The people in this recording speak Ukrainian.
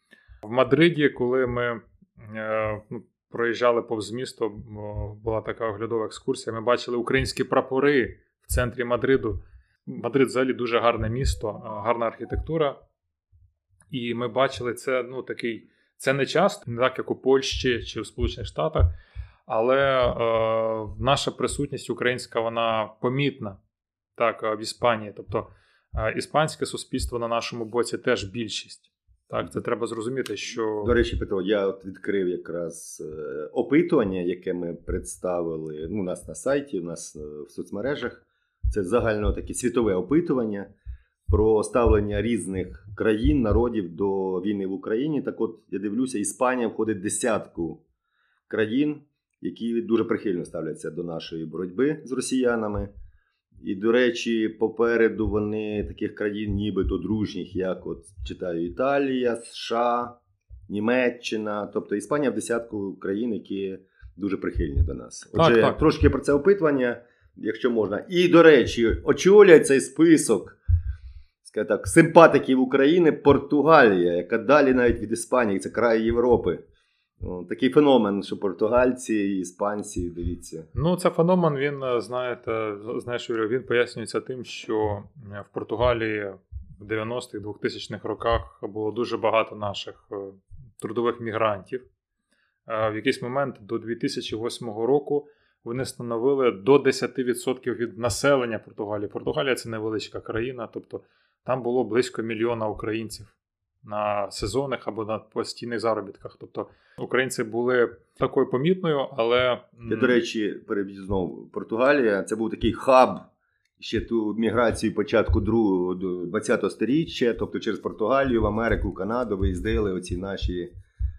В Мадриді, коли ми Е, проїжджали повз місто, була така оглядова екскурсія. Ми бачили українські прапори в центрі Мадриду. Мадрид взагалі дуже гарне місто, е, гарна архітектура. І ми бачили це ну, такий. Це не часто, не так як у Польщі чи в Сполучених Штатах, але е, наша присутність українська вона помітна так, в Іспанії. Тобто е, іспанське суспільство на нашому боці теж більшість. Так, це треба зрозуміти, що. До речі, Петро, я от відкрив якраз е, опитування, яке ми представили ну, у нас на сайті, у нас е, в соцмережах. Це загально таке світове опитування про ставлення різних країн, народів до війни в Україні. Так от я дивлюся, Іспанія входить десятку країн, які дуже прихильно ставляться до нашої боротьби з росіянами. І, до речі, попереду вони таких країн, нібито дружніх, як от читаю Італія, США, Німеччина, тобто Іспанія в десятку країн, які дуже прихильні до нас. Отже, так, так. трошки про це опитування, якщо можна. І, до речі, очолює цей список так, симпатиків України Португалія, яка далі навіть від Іспанії, це край Європи. Такий феномен, що португальці, іспанці, дивіться. Ну, це феномен, він, е, знаєте, знаєш, він пояснюється тим, що е, в Португалії в 90-х 2000-х роках було дуже багато наших е, трудових мігрантів. в якийсь момент до 2008 року вони становили до 10% від населення Португалії. Португалія це невеличка країна, тобто там було близько мільйона українців на сезонних або на постійних заробітках. Тобто українці були такою помітною, але Я, до речі, переб'ю знову Португалія. Це був такий хаб ще ту міграцію початку другого 20-го сторіччя, тобто через Португалію, в Америку, Канаду виїздили оці наші